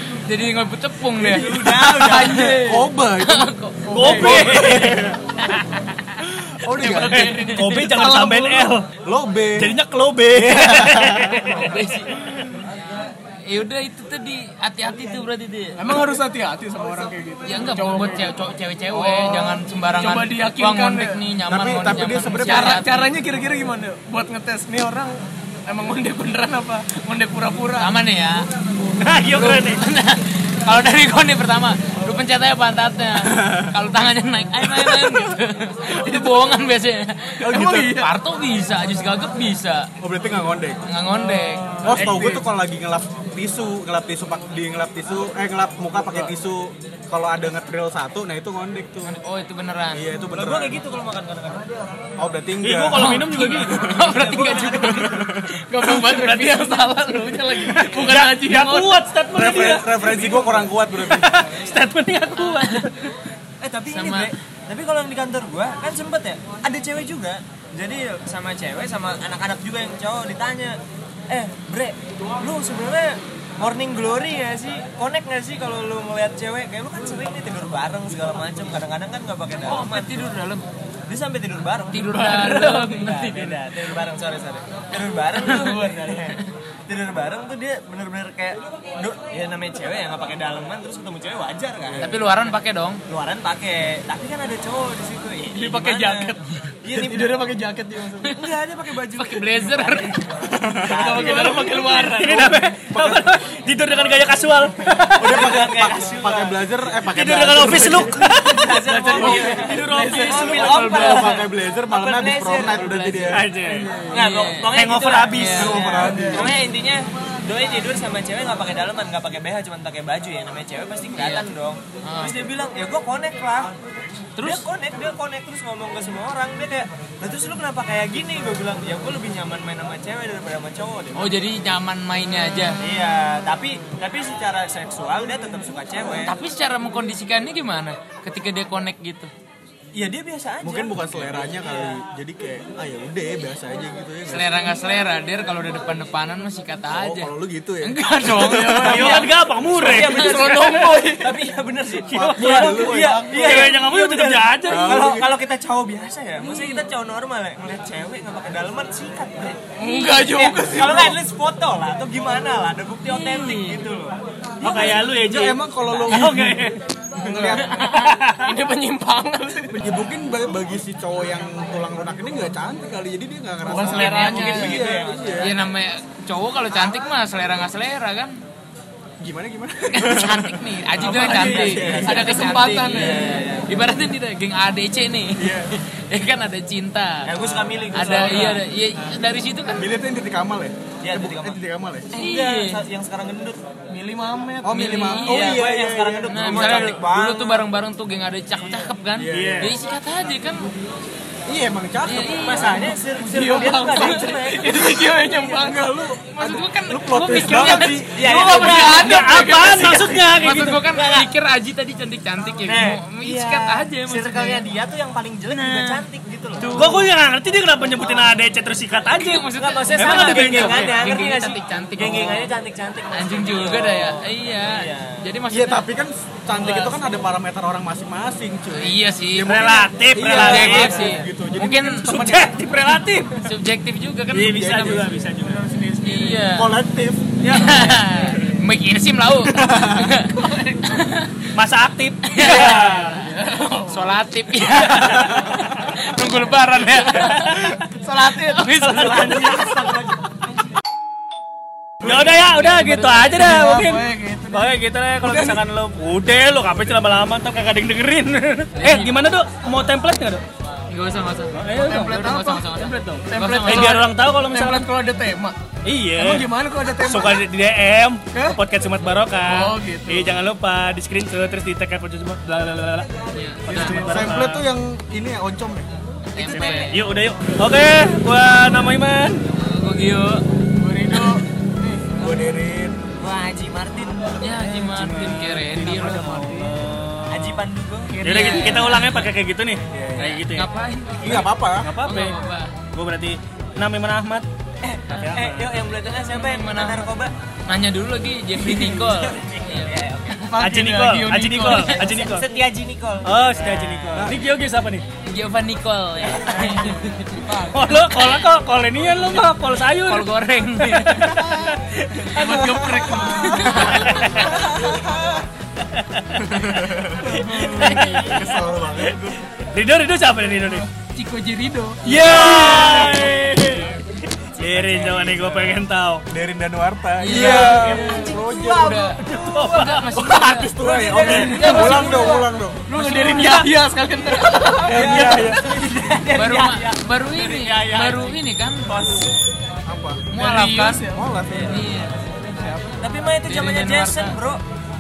Jadi ngebut tepung deh. Udah, udah. Koba itu. Kobe. Oh, dia ganti. Kobe jangan sampein L. Lobe. Jadinya Klobe. Ya udah itu tadi hati-hati tuh berarti dia. Emang harus hati-hati sama orang kayak gitu. Ya enggak buat cewek- cowok- cewek-cewek jangan sembarangan. Oh. Coba diyakinkan Wah, ngondek ya. nih nyaman Tapi- ngondek tapi dia nyaman. sebenarnya Mesti Cara hati-hati. caranya kira-kira gimana buat ngetes nih orang emang ngondek beneran apa ngondek pura-pura Sama nih ya. Nah, iya keren nih. Kalau dari gua nih pertama, lu pencet aja pantatnya. Kalau tangannya naik, ayo main main gitu. Itu bohongan biasanya. Oh, gitu? Emang iya? Parto bisa, jus gagap bisa. Oh berarti nggak ngondek? Nggak ngondek. Oh, tau gue tuh kalau lagi ngelap tisu, ngelap tisu pak di ngelap tisu, eh ngelap muka pakai tisu. Kalau ada ngetril satu, nah itu ngondek tuh. Oh itu beneran. Iya itu Lah, gua beneran. kayak gitu kalau makan kadang-kadang. Oh berarti Iya, gua enggak. kalau minum juga gitu. Oh, berarti nggak juga. Goblok banget berarti yang salah lu nya lagi. Bukan haji Gak kuat statementnya dia. Referen- Referensi gue kurang kuat berarti. Statementnya gak kuat. Eh tapi ini Sama- Bre. tapi kalau yang di kantor gua kan sempet ya ada cewek juga. Jadi sama cewek sama anak-anak juga yang cowok ditanya, "Eh, Bre, lu sebenarnya morning glory ya sih? Connect gak sih kalau lu ngeliat cewek? Kayak lu kan sering nih tidur bareng segala macam. Kadang-kadang kan nggak pakai Oh, dalaman. sampai tidur dalam. Dia sampai tidur bareng. Tidur dalam. Beda, beda. Tidur bareng, sorry, sorry. Tidur bareng tuh. tidur bareng tuh dia bener-bener kayak, duh, ya namanya cewek yang nggak pakai daleman terus ketemu cewek wajar kan? Tapi luaran pakai dong. luaran pakai tapi kan ada cowok di situ ya Dia pakai gimana? jaket. iya nih tidurnya pakai jaket dia maksudnya enggak dia pakai baju Pakai blazer. Nggak pakai dalam pakai luaran Ini namanya apa? tidur dengan gaya kasual. udah pakai kayak Pakai blazer, eh pakai Tidur dengan office look. tidur office mobil blazer, ompel Oh, pakai blazer, malamnya habis prom night udah jadi ya. Aja. nggak pokoknya Hangover gitulah. abis. Iya. Hangover abis. pokoknya intinya doi tidur sama cewek nggak pakai daleman nggak pakai BH cuma pakai baju ya namanya cewek pasti kelihatan dong terus dia bilang ya gue connect lah terus dia connect dia connect terus ngomong ke semua orang dia kayak "Lah, terus lu kenapa kayak gini gue bilang ya gue lebih nyaman main sama cewek daripada sama cowok Dia Oh jadi nyaman mainnya aja. Iya, tapi tapi secara seksual dia tetap suka cewek. Tapi secara mengkondisikannya gimana? Ketika dia connect gitu. Iya dia biasa aja. Mungkin bukan seleranya kali. Jadi kayak ah ya udah ya, biasa aja gitu ya. nggak sih? Selera nggak selera, Der kalau udah depan-depanan masih kata Oh, aja. kalau lu gitu ya. Enggak dong. Iya kan gampang murah. Iya bener Selodong, Tapi iya bener sih. Iya Iya, dulu, iya. Pak. Iya Ceweknya nggak mau, ya tetap bener. jajan. Kalau kalau kita cowok biasa ya, maksudnya kita cowok normal ya, ngeliat cewek nggak pakai daleman sikat. Bre. Enggak Ya, juga. kalau nggak at least foto lah atau gimana lah, ada bukti otentik gitu loh. Oh kayak lu ya, Ji. Ya, emang kalau lu Oh, kayak- ngeliat Ini penyimpangan. ya mungkin ba- bagi si cowok yang tulang lunak ini nggak cantik kali jadi dia nggak ngerasa Bukan seleranya. Mungkin begitu ya, iya. Ya namanya cowok kalau cantik mah selera nggak selera kan. gimana gimana cantik nih, Aji bilang cantik. Ada kesempatan ya. Ibaratnya tidak geng ADC nih. Iya. ya kan ada cinta. Ya gue suka milih. gua Ada suka. iya, ada, iya dari situ kan. milih tuh yang titik kamal ya Iya, Eh, titik kamal. titik kamal ya Iya. Enggak, yang sekarang gendut. milih mamet oh milih Milih, mam iya, oh iya Gue iya yang sekarang iya. gendut. Nah, gua misalnya cantik dulu banget. tuh bareng-bareng tuh geng ada cakep-cakep kan. Iya. Jadi sikat aja kan. iya emang Iya, cakep iya. Masalahnya sir, sir, dia tuh nggak ada yang jelek. Iya, itu ceweknya bangga lu Maksud gua kan lu plot gua twist pikirnya banget sih. Iya, gua nggak punya adab ya, Apaan kan? maksudnya kayak Maksud gitu? gua kan mikir Aji tadi cantik-cantik ya. Eh, Mau sikat aja maksudnya. Circle-nya dia tuh yang paling jelek juga cantik gitu loh. Gua gua yang nggak ngerti dia kenapa nyebutin ADC terus sikat aja. Maksudnya Maksudnya Emang sama ada geng-gengannya, geng-geng? ngerti gak sih? Cantik-cantik. Geng-gengannya cantik-cantik. Anjing juga dah ya. Iya. Jadi iya maksudnya tapi kan cantik itu kan ada parameter orang masing-masing cuy Iya sih. Relatif, Iya, relatif. Subjektif sih. Gitu, jadi Mungkin Subjektif, relatif. subjektif juga kan. Iya bisa juga, bisa juga. Iya. kolektif Make in sim lau. Masa aktif. Iya. Iya. Solatif. Iya. Nunggu lebaran ya. Solatif. Solatif. Ya udah ya, udah gitu aja dah mungkin. Pokoknya gitu deh kalau misalkan lo udah lo ngapain sih lama-lama ntar kagak ada yang dengerin. eh gimana tuh? Mau template enggak tuh? Enggak usah, enggak usah. Ayo dong. Template dong, enggak usah, enggak usah. Template dong. Template. Eh biar orang tahu kalau misalkan template kalau ada tema iya. gimana kalau ada tema Suka di di DM Hah? podcast Jumat Barokah. Oh, gitu. Iya jangan lupa di screenshot terus di tag podcast Jumat bla bla bla. bla. Podcast Jumat Sampel Barokah. tuh yang ini ya oncom ya Template. Yuk udah yuk. Oke, gua nama Iman. Gua Gio. gue derin Wah, Haji Martin. Ya, Haji Martin kayak Randy. Haji Pandugo. Yaudah Iya, gitu. kita- kita ulangnya pakai kayak gitu nih. Kayak gitu ya. Ngapain? nggak Enggak Oh, apa-apa apa-apa. nggak apa-apa. Gua berarti nama Iman Ahmad. Eh, eh, yuk yang belakangnya siapa yang Mana? mana narkoba? Nanya dulu lagi Jeffrey Nicole. Oh, Iya. Iya, oke. Aji Nicole, Aji Nicole, Aji Nicole. Setia Haji Nicole. Oh, Setia Aji Nicole. Ini Gio Gio siapa nih? Giovanni Nicole ya. Oh, lo kol kok kol ini ya lo mah kol sayur. Kol goreng. Buat geprek. kesel banget gue Rido Rido siapa nih Rido nih? Ciko Jirido Yeay. Diri coba nih gue pengen tahu. Derin Danuarta. Iya. Roger udah. Enggak masih muda. Terus tua ya, Om. Ulang dong, ulang dong. Lu ngedirin Yahya sekalian ntar. Iya, iya. baru iya, ma- baru ini baru ini kan Apa? mualaf kan Molas ya. iya Tapi mah itu zamannya Dari Jason, Denmark. Bro.